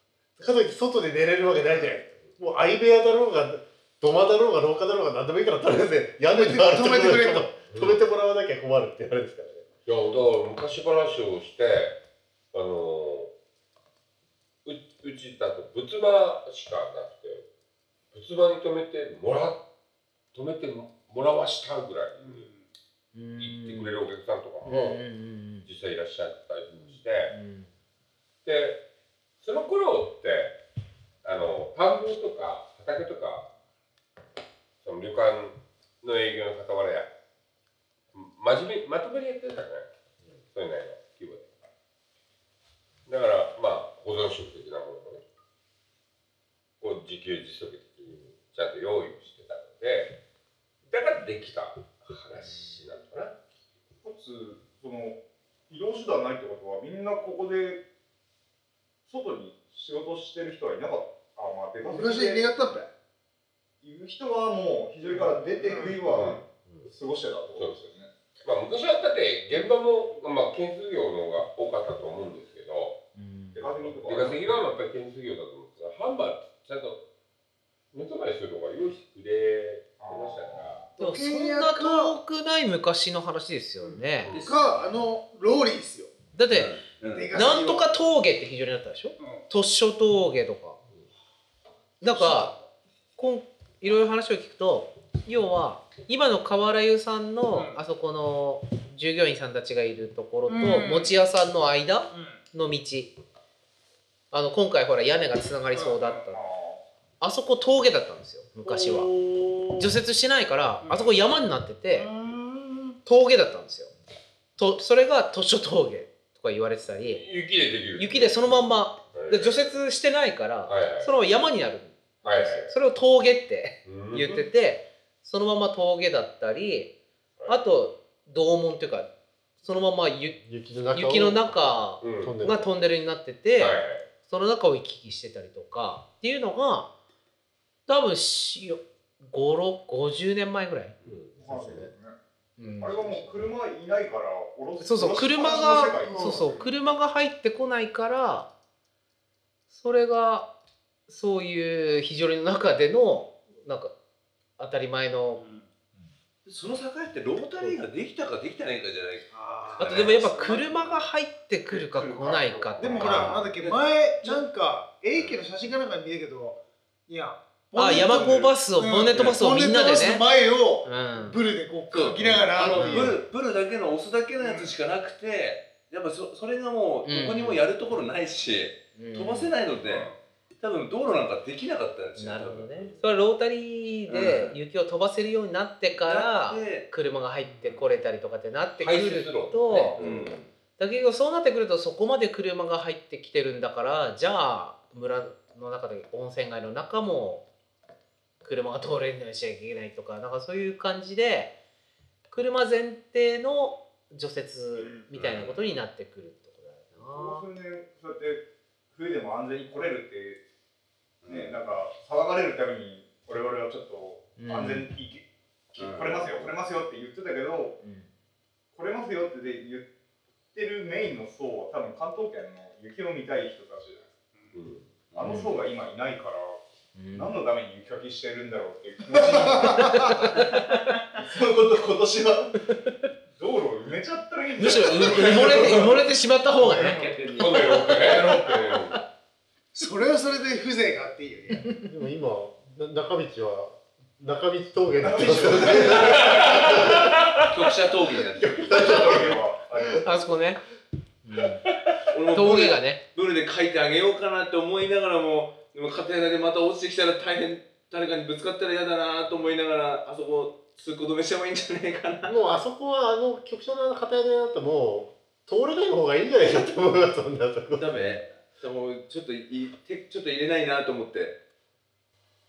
すか。かといって外で寝れるわけないじゃないですか。もう相部屋だろうが土間だろうが廊下だろうが何でもいいからとりあえず屋根があるところに止めてくれと止めてもらわなきゃ困るってあれですからね。いやだから昔話をしてあのううちだと仏間しかなくて仏間に止めてもら止めてもらわしたぐらいにうん行ってくれるお客さんとかうんうんうもん実際いらっしゃったりもしてうんでその頃ってあの田んぼとか畑とかその旅館の営業の傍らや真面目まとめにやってたからねそういうのやの規模でだからまあ保存食的なものもねこう自給自足的にちゃんと用意をしてたのでだからできた話なのかな一つその移動手段ないってことはみんなここで外に仕事してる人はいなかった。あまあ出稼昔ぎ逃げでやったんだよ。いる人はもう肘折から出て冬は過ごしてたってことですよね。まあ昔はだって現場も、まあ、建設業の方が多かったと思うんですけど、うん出稼ぎと出か。稼ぎはやっぱり建設業だと思うんですがハンバーちゃんと目とまりするのが用意してくれてましたからでもそんな遠くない昔の話ですよね、か、あの、ローリーっすよ。だって、うんでなんとか峠って非常になったでしょ、突書峠とかだからこんいろいろ話を聞くと要は今の河原湯さんのうんあそこの従業員さんたちがいるところとうん餅屋さんの間の道あの今回ほら屋根がつながりそうだったあそこ峠だったんですよ昔は除雪してないからあそこ山になってて峠だったんですよとそれが突書峠とか言われてたり雪でできる雪でそのまんまはいで除雪してないから、はいはいその山になるんですよ、はいはいそれを峠ってうん言ってて、そのまま峠だったり、はあと道門というかそのままゆ雪の中を雪の中うん飛んでるがトンネルになってて、はいはいその中を行き来してたりとかっていうのが多分しよ5 6 50年前ぐらい、あれはもう車いないから降ろす。そうそう降ろしっぱ車なしがの世界そうそう車が入ってこないからそれがそういう非常に中でのなんか当たり前のその境ってロータリーができたかできてないかじゃないああとでもやっぱ車が入ってくるか来ないかとかでもほらなんだっけ前なんか A 家の写真かなんかで見たけどいやあ山高バスをボンネットバスをみんなでボンネットバスのね前をうんブルでこう書きながらあのってブいうルブルだけの押すだけのやつしかなくてやっぱそそれがもううんどこにもやるところないし、飛ばせないので多分道路なんかできなかったんですよなるほどねそれはロータリーで雪を飛ばせるようになって多か分らだって車が入ってこれたりとかってなってく排る出路と、うんだけどそうなってくるとそこまで車が入ってきてるんだからじゃあ村の中で温泉街の中も車が通れるようにしちゃいけないとかなんかそういう感じで車前提の除雪みたいなことになってくるってこことだよな。の数年そうやって冬でも安全に来れるってね、なんか騒がれるために我々はちょっとうん安全に行け、来れますよ来れますよって言ってたけどうん来れますよってで言ってるメインの層は多分関東圏の雪を見たい人たちじゃないですかあの層が今いないから、何のために雪かきしてるんだろうっていう気持ちにそういうこと今年は道路を埋めちゃったらいいんじゃないむしろう埋もれて埋もれてしまった方がね。うん今度やろうかねやろうってそれはそれで風情があっていいよねでも今な中道は中道峠になってます局者峠になってるあそこね俺もブル峠がね。ブルで書いてあげようかなって思いながらもでも家庭内でまた落ちてきたら大変誰かにぶつかったら嫌だなと思いながらあそこ通行止めしてもいいんじゃないかなもうあそこはあの局所の片屋根だともう通れない方がいいんじゃないかと思いますそんなとこダメでもちょっとい手ちょっと入れないなと思って